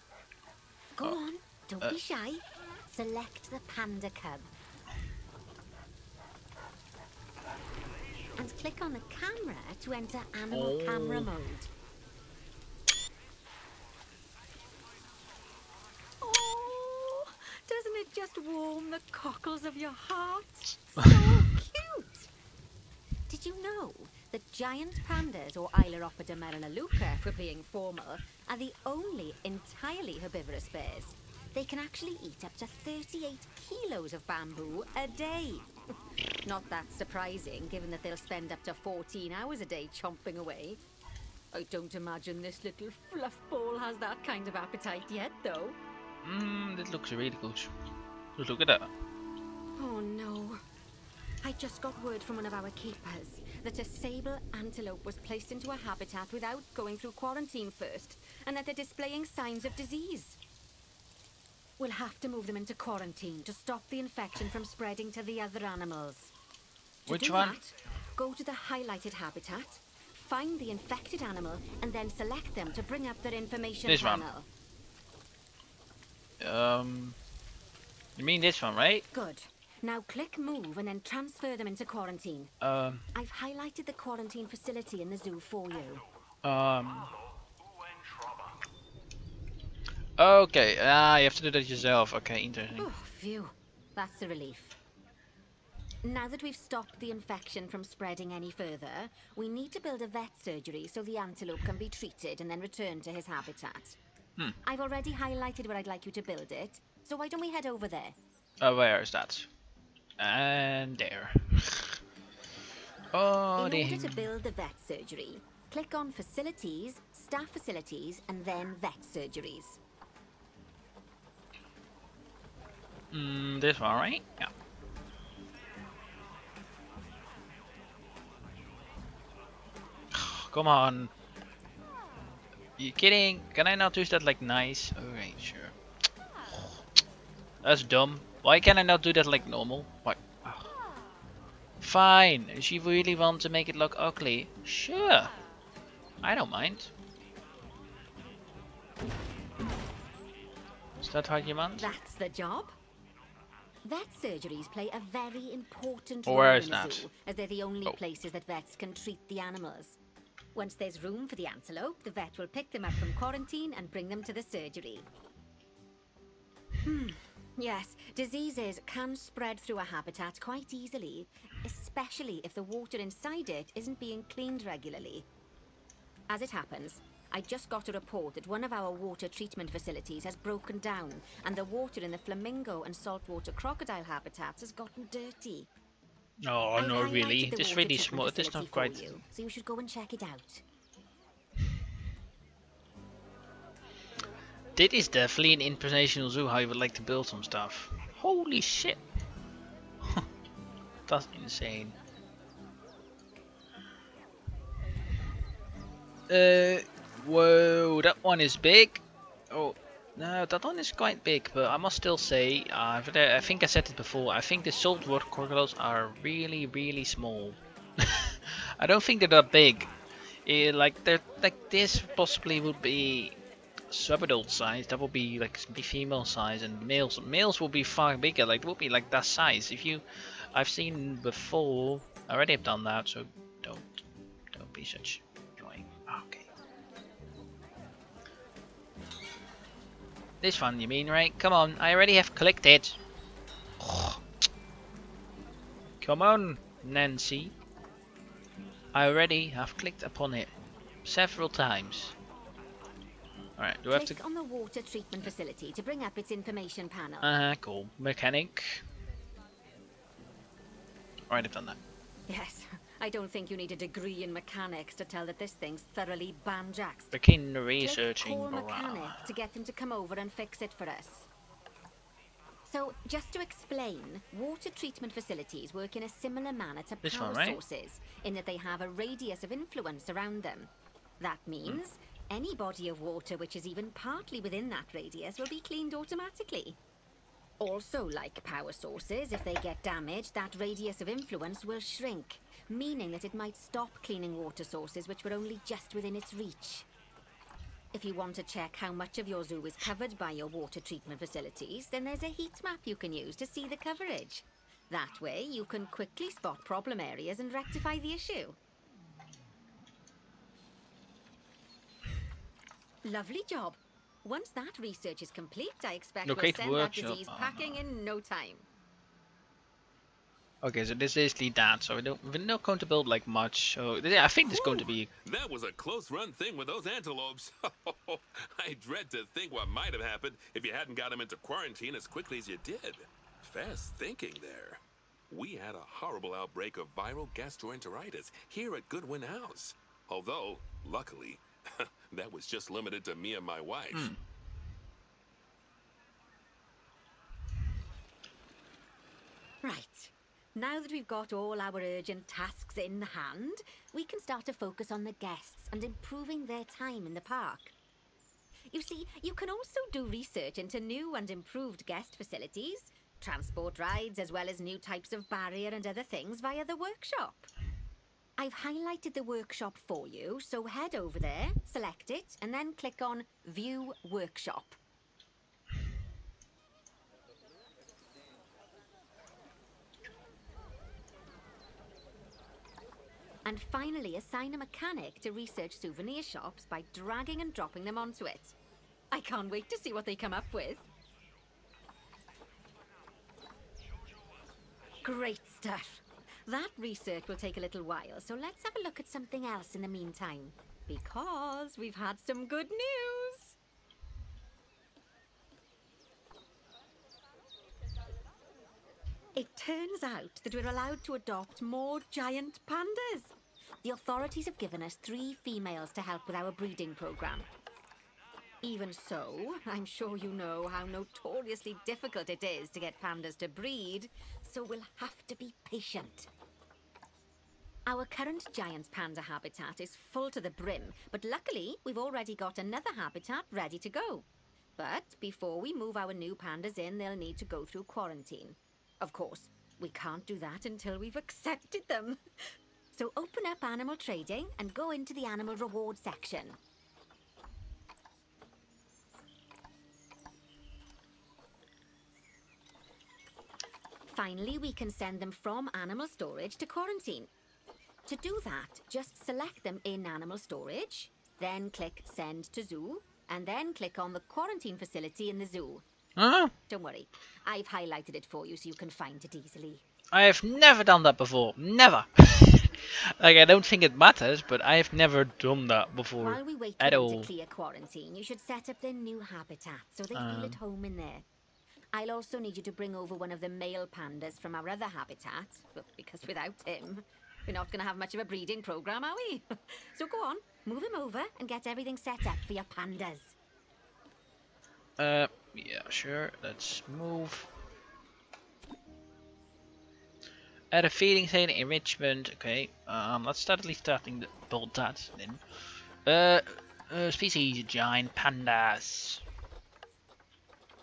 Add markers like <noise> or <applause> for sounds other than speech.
Go Oh, on, don't uh, be shy. Select the panda cub. And click on the camera to enter animal oh. camera Oh. mode. Oh, doesn't it just warm the cockles of your heart? So <laughs> cute! Did you know that giant pandas, or Ailuropoda melanoleuca for being formal, are the only entirely herbivorous bears? They can actually eat up to 38 kilos of bamboo a day. Not that surprising, given that they'll spend up to 14 hours a day chomping away. I don't imagine this little fluff ball has that kind of appetite yet, though. Mmm, this looks really good. Look at that. Oh, no. I just got word from one of our keepers that a sable antelope was placed into a habitat without going through quarantine first, and that they're displaying signs of disease. We'll have to move them into quarantine to stop the infection from spreading to the other animals. To Which one? That, go to the highlighted habitat, find the infected animal, and then select them to bring up their information This one. Um, you mean this one, right? Good. Now click move and then transfer them into quarantine. Um, I've highlighted the quarantine facility in the zoo for you. um. Okay, ah, you have to do that yourself. Okay, interesting. Oh, phew. That's a relief. Now that we've stopped the infection from spreading any further, we need to build a vet surgery so the antelope can be treated and then returned to his habitat. Hmm. I've already highlighted where I'd like you to build it, so why don't we head over there? Uh, where is that? And there. <sighs> Oh, In order to build the vet surgery, click on Facilities, Staff Facilities, and then Vet Surgeries. Mm, this one, right? Yeah. <sighs> Come on. You kidding? Can I not use that like nice? Alright, sure. <sighs> That's dumb. Why can I not do that like normal? Why? <sighs> Fine. If you really want to make it look ugly, sure. I don't mind. Is that how you want? That's the job. Vet surgeries play a very important role in a that? zoo, as they're the only Oh. places that vets can treat the animals. Once there's room for the antelope, the vet will pick them up from quarantine and bring them to the surgery. Hmm. Yes, diseases can spread through a habitat quite easily, especially if the water inside it isn't being cleaned regularly. As it happens, I just got a report that one of our water treatment facilities has broken down and the water in the flamingo and saltwater crocodile habitats has gotten dirty. Oh, I've not really. This really small. This not quite. You, so you should go and check it out. <sighs> Dit is definitely an international zoo how you would like to build some stuff. Holy shit. <laughs> That's insane. Uh, whoa, that one is big. Oh, no, that one is quite big, but I must still say, uh, I think I said it before, I think the saltwater crocodiles are really, really small. <laughs> I don't think they're that big. Eh, like, they're, like this possibly would be subadult size, that would be like the female size, and males males will be far bigger. Like will be like that size. If you, I've seen before. I already have done that, so don't don't be such This one, you mean, right? Come on, I already have clicked it. <sighs> Come on, Nancy. I already have clicked upon it several times. Alright, do I have to... Click on the water treatment facility to bring up its information panel. Uh, cool. Mechanic. Alright, I've done that. yes, I don't think you need a degree in mechanics to tell that this thing's thoroughly banjaxed. Begin researching. blah. mechanic to get them to come over and fix it for us. So, just to explain, water treatment facilities work in a similar manner to This power one, right? sources, in that they have a radius of influence around them. That means any body of water which is even partly within that radius will be cleaned automatically. Also, like power sources, if they get damaged, that radius of influence will shrink, meaning that it might stop cleaning water sources which were only just within its reach. If you want to check how much of your zoo is covered by your water treatment facilities, then there's a heat map you can use to see the coverage. That way, you can quickly spot problem areas and rectify the issue. Lovely job. Once that research is complete, I expect Locate we'll send that disease packing in no time. Okay, so this is the that, so we don't, we're not going to build like much. So yeah, I think this is going to be. That was a close run thing with those antelopes. <laughs> I dread to think what might have happened if you hadn't got them into quarantine as quickly as you did. Fast thinking there. We had a horrible outbreak of viral gastroenteritis here at Goodwin House. Although, luckily, <laughs> that was just limited to me and my wife. Hmm. Right. Now that we've got all our urgent tasks in hand, we can start to focus on the guests and improving their time in the park. You see, you can also do research into new and improved guest facilities, transport rides, as well as new types of barrier and other things via the workshop. I've highlighted the workshop for you, so head over there, select it, and then click on View Workshop. And finally, assign a mechanic to research souvenir shops by dragging and dropping them onto it. I can't wait to see what they come up with. Great stuff. That research will take a little while, so let's have a look at something else in the meantime. Because we've had some good news. It turns out that we're allowed to adopt more giant pandas. The authorities have given us three females to help with our breeding program. Even so, I'm sure you know how notoriously difficult it is to get pandas to breed, so we'll have to be patient. Our current giant panda habitat is full to the brim, but luckily we've already got another habitat ready to go. But before we move our new pandas in, they'll need to go through quarantine. Of course, we can't do that until we've accepted them. <laughs> So open up animal trading and go into the animal reward section. Finally, we can send them from animal storage to quarantine. To do that, just select them in animal storage, then click send to zoo, and then click on the quarantine facility in the zoo. Huh? Don't worry, I've highlighted it for you so you can find it easily. I have never done that before. Never. <laughs> like I don't think it matters, but I have never done that before While we wait for at all. to clear quarantine, you should set up their new habitat so they feel Um. at home in there. I'll also need you to bring over one of the male pandas from our other habitat, because without him, we're not going to have much of a breeding program, are we? <laughs> so go on, move him over and get everything set up for your pandas. Uh, yeah, sure. Let's move. Add a feeding thing, enrichment. Okay. Um, let's start at least starting the build that then. Uh, uh, species giant pandas.